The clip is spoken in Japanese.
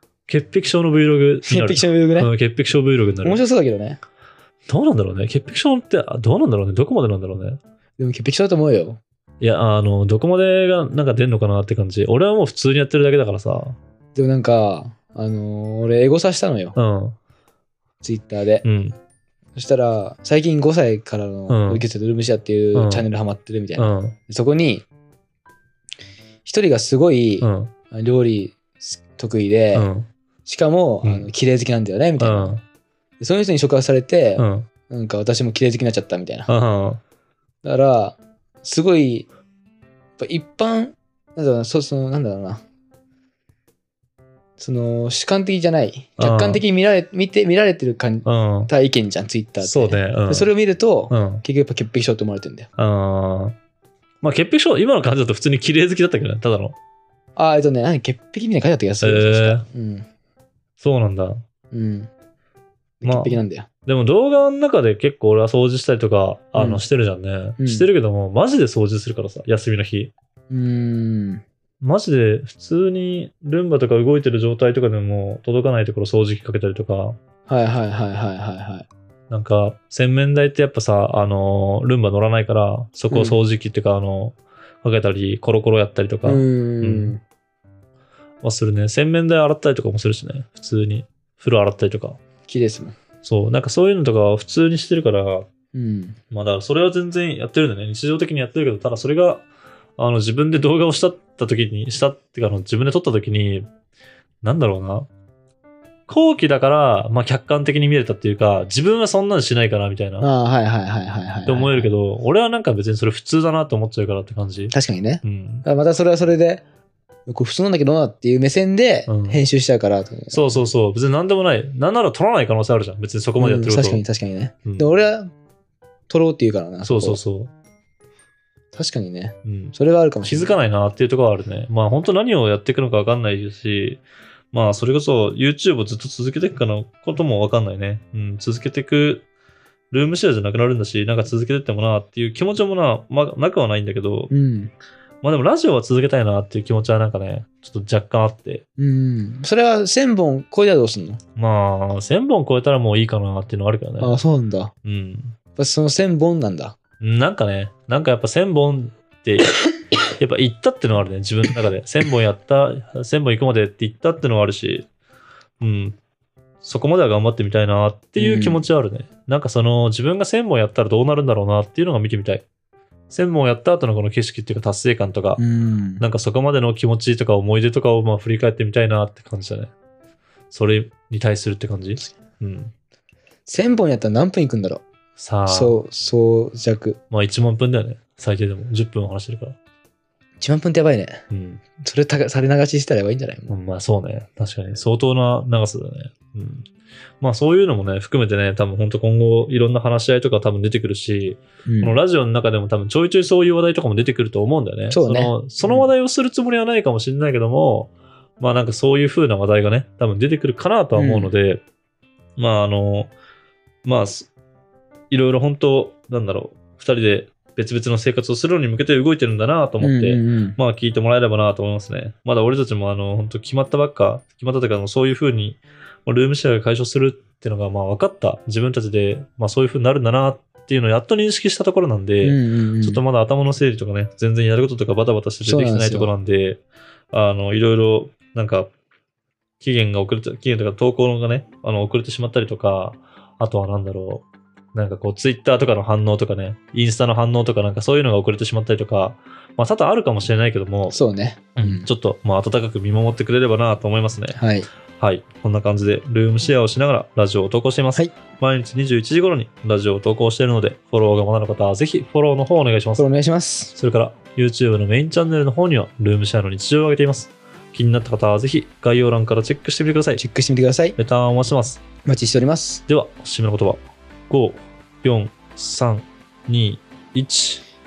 潔癖症の Vlog にな潔る癖。症の病気ね。うん、潔癖症 Vlog にな面る。白そうだけどね。どうなんだろうね潔癖症ってあどうなんだろうねどこまでなんだろうねでも潔癖症だと思うよ。いや、あの、どこまでがなんか出んのかなって感じ。俺はもう普通にやってるだけだからさ。でもなんか、あのー俺、エゴサしたのよ。うん。ツイッターでう。ん。そしたら、最近5歳からのうん受けてるルームシェアっていううんチャンネルハマってるみたいうな。ん。そこに、一人がすごいうん。料理得意でう、ん。しかも、うんあの綺麗好きなんだよねみうたいな、ん。でそういう人に触発されてう、ん。なんか私も綺麗好きになっちゃったみたいな、うん。だからすごいやっぱ一般なんだろうなそそのなんだろうなその主観的じゃないうん客観的に見られ見て見られてる感うん。体意見じゃんツイッターってそうね。うん。でそれを見ると、うん。結局やっぱ潔癖症って思われてるんだよあーまあ、潔癖症、今の感じだと普通に綺麗好きだったけどね、ただの。あーえっとね何潔癖みたいな感じだった気がする、へえ確かうんそうなんだ。うんまあ潔癖なんだよ、でも動画の中で結構俺は掃除したりとか、あうの、んしてるじゃんね。うんしてるけども、マジで掃除するからさ、休みの日。うーんマジで普通にルンバとか動いてる状態とかでも届かないところ掃除機かけたりとか、はいはいはいはいはいはいなんか洗面台ってやっぱさ、あのールンバ乗らないから、そこを掃除機っていうか、あの、かけたり、コロコロやったりとかうーうんんはするね。洗面台洗ったりとかもするしね、普通に。風呂洗ったりとか。綺麗ですもんそう、なんかそういうのとかは普通にしてるから、うんまあだからそれは全然やってるんだよね。日常的にやってるけど、ただそれが、あの自分で動画をしたった時に、したっていうかあの自分で撮った時に、なんだろうな。後期だから、まあ客観的に見れたっていうか、自分はそんなんしないかなみたいあな、っあはいはいはいはいはいて思えるけどど、俺はなんか別にそれ普通だなって思っちゃうからって感じ。確かにねうんだ。からまたそれはそれで、これ普通なんだけどなっていう目線でうん編集しちゃうからと、そうそうそう。別に何でもない。なんなら撮らない可能性あるじゃん。別にそこまでやってるうんこと。確かに確かにね。うんで、俺は撮ろうって言うからな。そうそうこそこ確かにね。う。うん。それはあるかもし気れづない。かないなっていうところはあるね。まあ本当何をやっていくのか分かんないし、まあそれこそ YouTube をずっと続けていくかのことも分かんないね。うん、続けていく、ルームシェアじゃなくなるんだし、なんか続けてってもなっていう気持ちもな、まあなくはないんだけど、うん。まあでもラジオは続けたいなっていう気持ちはなんかね、ちょっと若干あって、うん。それは1000本超えたらどうすんの、まあ1000本超えたらもういいかなっていうのはあるけどあね。あ、そうなんだ。やっうん。ぱその1000本なんだ。なんかね、なんかやっぱ1000本 って、やっぱ行ったってのはあるね、自分の中で。1000本やった、1000本行くまでって言ったってのはあるし、うん、そこまでは頑張ってみたいなっていう気持ちはあるね。なんかその、自分が1000本やったらどうなるんだろうなっていうのが見てみたい。1000本やった後のこの景色っていうか達成感とか、うん。なんかそこまでの気持ちとか思い出とかをまあ振り返ってみたいなって感じだね。それに対するって感じ。うん。 1000本やったら何分いくんだろさあ、うそう、そう弱。まあ1万分だよね。最低でも。10分話してるから。 1万分ってやばいね。うん。それたされ流ししたらやばいんじゃないもううんまあそうね。確かに。相当な長さだね。うん。まあそういうのもね、含めてね、多分本当今後いろんな話し合いとか多分出てくるし、うんこのラジオの中でも多分ちょいちょいそういう話題とかも出てくると思うんだよね。そうねのその話題をするつもりはないかもしれないけども、まあなんかそういう風な話題がね、多分出てくるかなとは思うので、まああの、まあ、すいろいろ本当、なんだろう、二人で別々の生活をするのに向けて動いてるんだなと思って、うんうんうんまあ聞いてもらえればなと思いますね。まだ俺たちもあの、本当決まったばっか、決まったというかあの、そういう風に、まあルームシェアが解消するっていうのが、まあ分かった。自分たちで、まあそういう風になるんだなっていうのをやっと認識したところなんで、うんうんちょっとまだ頭の整理とかね、全然やることとかバタバタしててできてないところなんで、あの、いろいろ、なんか、期限が遅れて、期限とか投稿がね、あの、遅れてしまったりとか、あとはなんだろう、なんかこう、ツイッターとかの反応とかね、インスタの反応とかなんかそういうのが遅れてしまったりとか、まあ多々あるかもしれないけども、そうね。うんちょっと、まあ温かく見守ってくれればなと思いますね。はい。はい。こんな感じで、ルームシェアをしながらラジオを投稿しています。はい毎日21時頃にラジオを投稿しているので、フォローがまだの方はぜひフォローの方をお願いしますこれ。お願いします。それから YouTube のメインチャンネルの方にはルームシェアの日常を上げています。気になった方はぜひ概要欄からチェックしてみてください。チェックしてみてください。レターンをお待ちしてます。お待ちしております。では、締めの言葉。5、4、3、2、1。